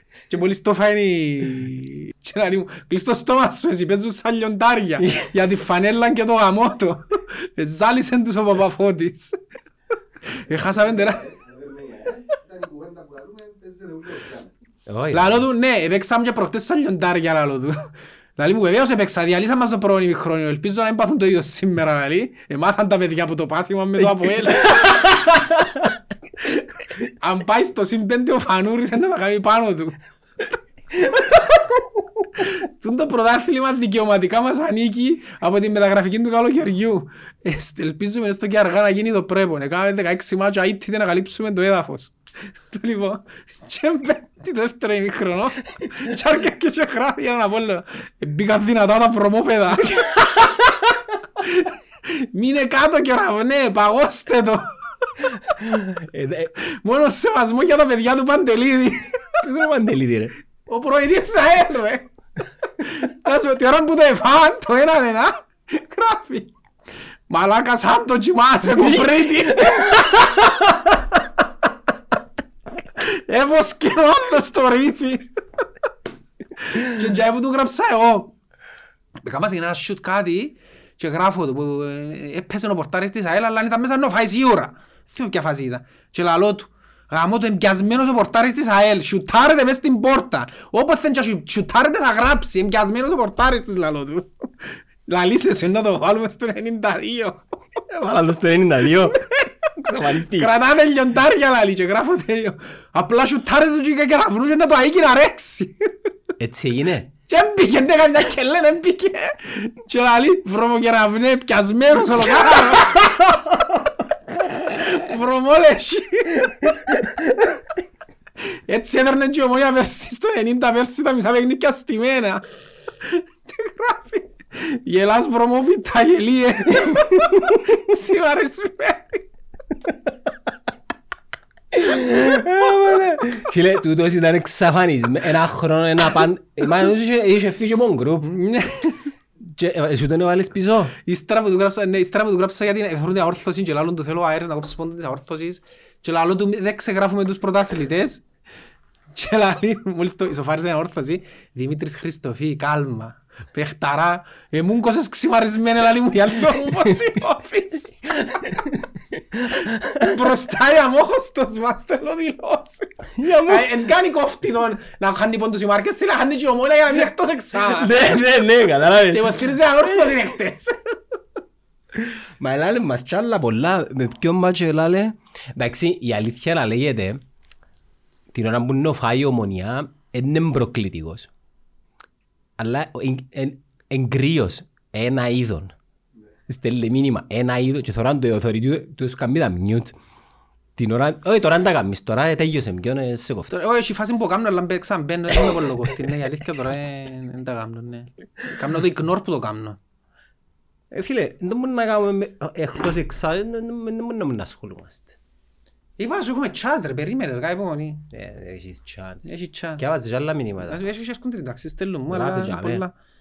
και μόλις το φάει και να λέει μου, κλείς το στόμα σου εσύ, παίζουν σαν λιοντάρια για τη φανέλα και το γαμότο. Ζάλισεν τους ο Παπαφώτης. Έχασαμε τερά. Ήταν η κουβέντα που λαλούμε, παίζεται ούλο πιάνε. Όχι. Λαλό του, ναι, έπαιξαμε και προχτές σαν λιοντάρια λαλό του. Λαλή μου, βεβαίως έπαιξα, διαλύσαν μας το πρώτο ημιχρόνιο, ελπίζω να μην πάθουν το ίδιο σήμερα, λαλή. Εμάθαν τα παιδιά από το πάθημα με το Αποέλ. Αν πάει στο συν πέντε ο Φανούρης, να τα κάνει πάνω του. Τούν το πρωτάθλημα δικαιωματικά μας ανήκει από τη μεταγραφική του καλοκαιριού. Ε, στ- Ελπίζουμε στο και αργά να γίνει το πρέπον. Έκαμε 16 μάτια, αίτητε να καλύψουμε το έδαφος. Λοιπόν, και μπαίνει το δεύτερο ημίχρονο και αρκεύει και γράφει για να πω Μπήκαν δυνατά τα βρωμόπεδα. Μείνε κάτω και ραυνέ, παγώστε το. Ε, δε- Μόνο σεβασμό για τα παιδιά του Παντελίδη. Ποιος είναι ο Παντελίδη ρε; Ο προηγητής της ΑΕΛ, ρε. Ας πούμε, τη ώρα που το εφάν, το έναν ένα, γράφει. Μαλάκα σαν το κοιμάσαι, κουμπρίτη. Έβοσκε ο άλλος το ρήφι. Και τζάι που του γράψα εγώ. Έκανα σε ένα shoot κάτι και γράφω του που ε, έπαιζε ο πορτάρις της ΑΕΛ αλλά ήταν μέσα να φάει σίγουρα. Θυμώ ποια φάση ήταν. Και λαλό του. Γαμώ το εμπιασμένος ο πορτάρις της ΑΕΛ. Σιουτάρετε μες στην πόρτα. Όπως θέλει να σου- σιουτάρετε θα γράψει. Εμπιασμένος ο πορτάρις της λαλό του. Λαλίσες σου να το βάλουμε στο 92. Έβαλα το στο 92. Ξαφανιστεί. Κρατάμε λιοντάρια λαλί και γράφω τέλειο. Απλά σιουτάρετε του και κεραυνού και να το αίκει να ρέξει. Έτσι έγινε. Και έμπηκε, δεν καμιά κελέ, δεν μπήκε. Και λαλί, βρωμοκεραυνέ, πιασμένος ολοκάρο. Βρωμόλεσι. Έτσι έδερνε και η ομόνια πέρσι στο 90 πέρσι τα μισά παιχνίκια στημένα. Και γράφει, γελάς βρωμόπιτα γελίε. Σήμερα μεσημέρι. Φίλε, τούτος ήταν εξαφανισμένος. Ένα χρόνο, ένα παν... Μάλλον είχε- είχε φύγει από τον γκρουπ. Και ε, σου τον έβαλες πίσω. Ύστερα που του γράψα, ναι, ύστερα που του γράψα γιατί θέλουν την αόρθωση και λάλλον του θέλω αέρες να κόψω πόντο της αόρθωσης και λάλλον του δεν ξεγράφουμε τους πρωταθλητές και λάλλει, μόλις το ισοφάρισε την αόρθωση, Δημήτρης Χριστοφή, κάλμα, παιχταρά, εμούν κόσες ξυμαρισμένε λάλλει μου, για λίγο μου πως η όφηση. Μπροστά η αμόχωστος μας θέλω δηλώσει. Ε, Εν κάνει κόφτη τον να χάνει πόντους η Μάρκες, αλλά χάνει και η ομόνα για να μην εκτός εξάμα. Ναι, ναι, ναι, Και κατάλαβες. υποστήριζε αόρθωση χτες. Μα ελάλε μας κι άλλα πολλά. Με ποιον μάτσο ελάλε. Εντάξει, η αλήθεια να λέγεται, την ώρα που είναι ο φάει η ομονιά, είναι προκλητικός. Αλλά εν- εν- εγκρίος, ένα είδον. Στέλνει μήνυμα, ένα είδον και τώρα το θωρεί του τους κάνει τα μνιούτ. Την ώρα, όχι τώρα δεν τα κάνεις, τώρα ε, τέλειωσε ποιον ε, σε κοφτώ. Τώρα, όχι, η φάση που κάνω, αλλά μπε- ξαναμπαίνω, δεν είμαι πολύ κοφτή, ναι, η αλήθεια τώρα ε, δεν τα κάνω, ναι. Κάνω το ignore που το κάνω. Ε, Φίλε, δεν μπορούμε να κάνουμε με- εκτός εξάδου, δεν μπορούμε να ασχολούμαστε. Είπα σου έχουμε τσάς ρε, περίμενε, κάτι υπομονή. Ε, έχεις chance. Έχεις τσάς. Και άβαζε και άλλα μηνύματα. Έχει έχει έρχονται εντάξει, στέλνουν μου, Λάβε αλλά τζάμε. πολλά.